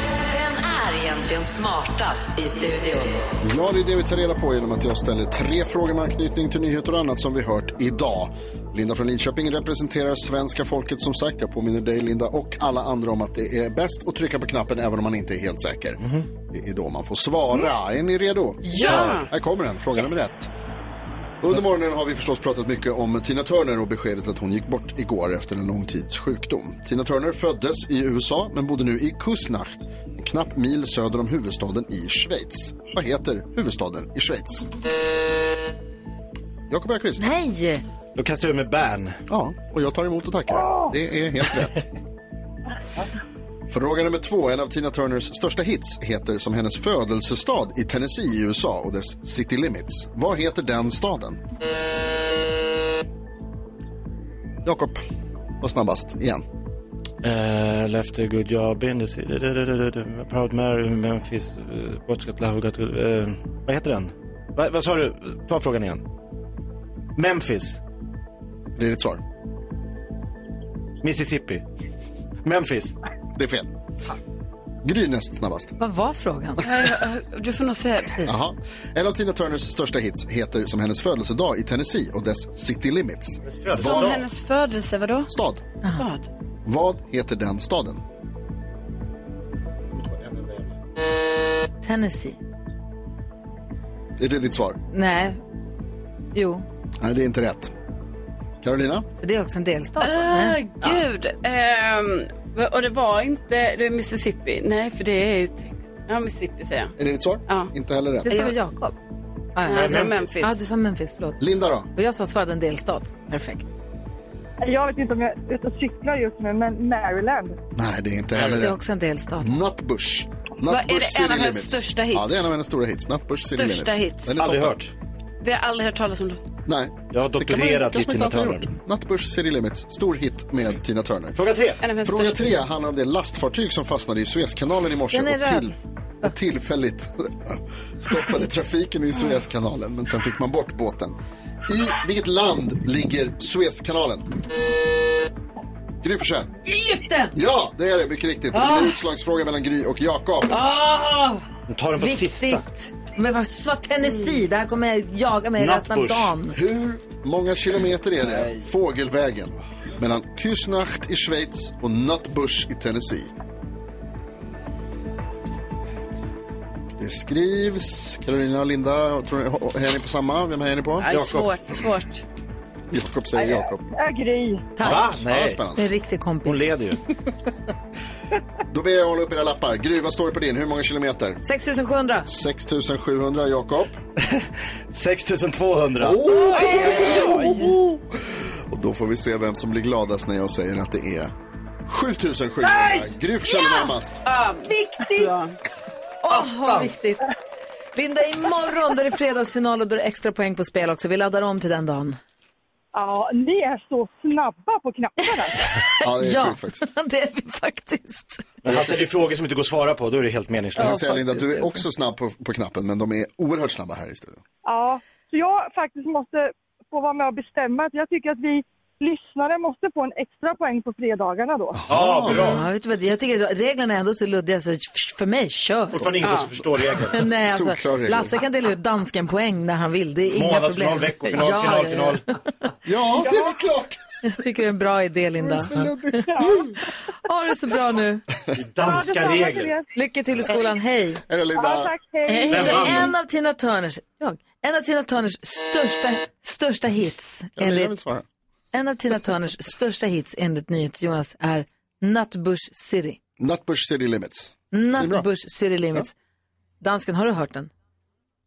Vem är egentligen smartast i studion? Ja, det är det vi tar reda på genom att jag ställer tre frågor med anknytning till nyheter och annat som vi hört idag. Linda från Linköping representerar svenska folket som sagt. Jag påminner dig Linda och alla andra om att det är bäst att trycka på knappen även om man inte är helt säker. Det är då man får svara. Är ni redo? Ja! Här kommer den, fråga nummer ett. Under morgonen har vi förstås pratat mycket om Tina Turner och beskedet att hon gick bort igår efter en lång tids sjukdom. Tina Turner föddes i USA men bodde nu i Kusnacht, en knapp mil söder om huvudstaden i Schweiz. Vad heter huvudstaden i Schweiz? Jakob Öqvist. Nej! Då kastar jag med Bern. Ja, och jag tar emot och tackar. Det är helt rätt. Fråga nummer två. En av Tina Turners största hits heter som hennes födelsestad i Tennessee i USA och dess City Limits. Vad heter den staden? Jakob, var snabbast igen. Uh, left a good job in the city. Da, da, da, da, da. Proud Mary, Memphis, uh, what's got love, got good. eh, vad heter den? Va, vad sa du? Ta frågan igen. Memphis. Det är ditt svar. Mississippi. Memphis. Det är fel. Gry näst snabbast. Vad var frågan? Du får nog säga precis. Jaha. En av Tina Turners största hits heter som hennes födelsedag i Tennessee och dess City Limits. Som Vad, hennes födelse, vadå? Stad. Stad. vad heter den staden? Tennessee. Är det ditt svar? Nej. Jo, Nej, det är inte rätt. Carolina? för det är också en delstat. Ah, gud. Ehm, och det var inte det är Mississippi. Nej, för det är... Ja, Mississippi säger jag. Är det ditt svar? Ja. Inte heller Det rätt. sa Jakob. Ah, Nej, jag sa Memphis. Ja, du sa Memphis, förlåt. Linda då? Och jag sa svarade en delstat. Perfekt. Jag vet inte om jag är ute och cyklar just nu, men Maryland. Nej, det är inte heller Det är rätt. också en delstat. Nutbush. Vad är det, en Nutbush av hennes största hits? Ja, det är en av hennes stora hits. Nutbush City Limits. Största hits. Den är Aldrig toppen. hört. Vi har aldrig hört talas om låten. Nej. Jag har Det kan man ju- doktorerat i kanske man inte Tina alltid Turner. har gjort. Nutbush City Limits. Stor hit med Tina Turner. Fråga tre. En av hennes Fråga största. tre handlar om det lastfartyg som fastnade i Suezkanalen i morse Den är och, till, och tillfälligt stoppade trafiken i Suezkanalen. Men sen fick man bort båten. I vilket land ligger Suezkanalen? Gry Forssell. Egypten! Ja, det är det. Mycket riktigt. Och Det Ah. blir utslagsfråga mellan Gry och Jakob. Ah, De tar den på sista. viktigt! Men vad sa Tennessee? Det här kommer jag jaga mig resten av Nattbush. dagen. Hur många kilometer är det fågelvägen mellan Küsnacht i Schweiz och Nutbush i Tennessee? Det skrivs. Carolina och Linda, tror ni, är ni på samma? Vem är ni på? Nej, svårt, svårt. Jakob säger Jakob. Äh, Gry. Va? Ja, Nej. Du är spännande. en riktig kompis. Hon leder ju. Då ber jag er hålla upp era lappar. Gry, vad står det på din? Hur många kilometer? 6700. 6700 Jakob. 6200. Och då får vi se vem som blir gladast när jag säger att det är 7700. Gry Forssell är närmast. Viktigt! Åh, vad viktigt. Linda, imorgon då är det fredagsfinal och då är det extra poäng på spel också. Vi laddar om till den dagen. Ja, ni är så snabba på knapparna. Ja, det är ja, sjukt faktiskt. det är vi faktiskt. Men han ställer ju Alltså, frågor som inte går att svara på, då är det helt meningslöst. Jag kan säga Linda, du är faktiskt. också snabb på, på knappen, men de är oerhört snabba här i studion. Ja, så jag faktiskt måste få vara med och bestämma. att Jag tycker att vi lyssnare måste få en extra poäng på fredagarna då. Ja, bra. Ja, vet du vad, jag tycker att reglerna är ändå så luddiga så för mig, kör. Fortfarande ingen som förstår regeln. Nej, Solklar alltså, regel. Lasse kan dela ut dansken poäng när han vill. Det är inga Månadsfinal, problem. veckofinal, Ja, final, ja, final. Ja, det var klart! Jag tycker det är en bra idé, Linda. Ha det så bra nu. I danska regler. Lycka till i skolan. Hej. Eller Ja, Linda, tack. Hej. Så vann den? en av Tina Turners, jag, en av Tina Turners största, största hits jag vill enligt, svara. en av Tina Turners största hits enligt NyhetsJonas är Nutbush City. Nutbush City Limits. Nutbush City Limits. Dansken, har du hört den?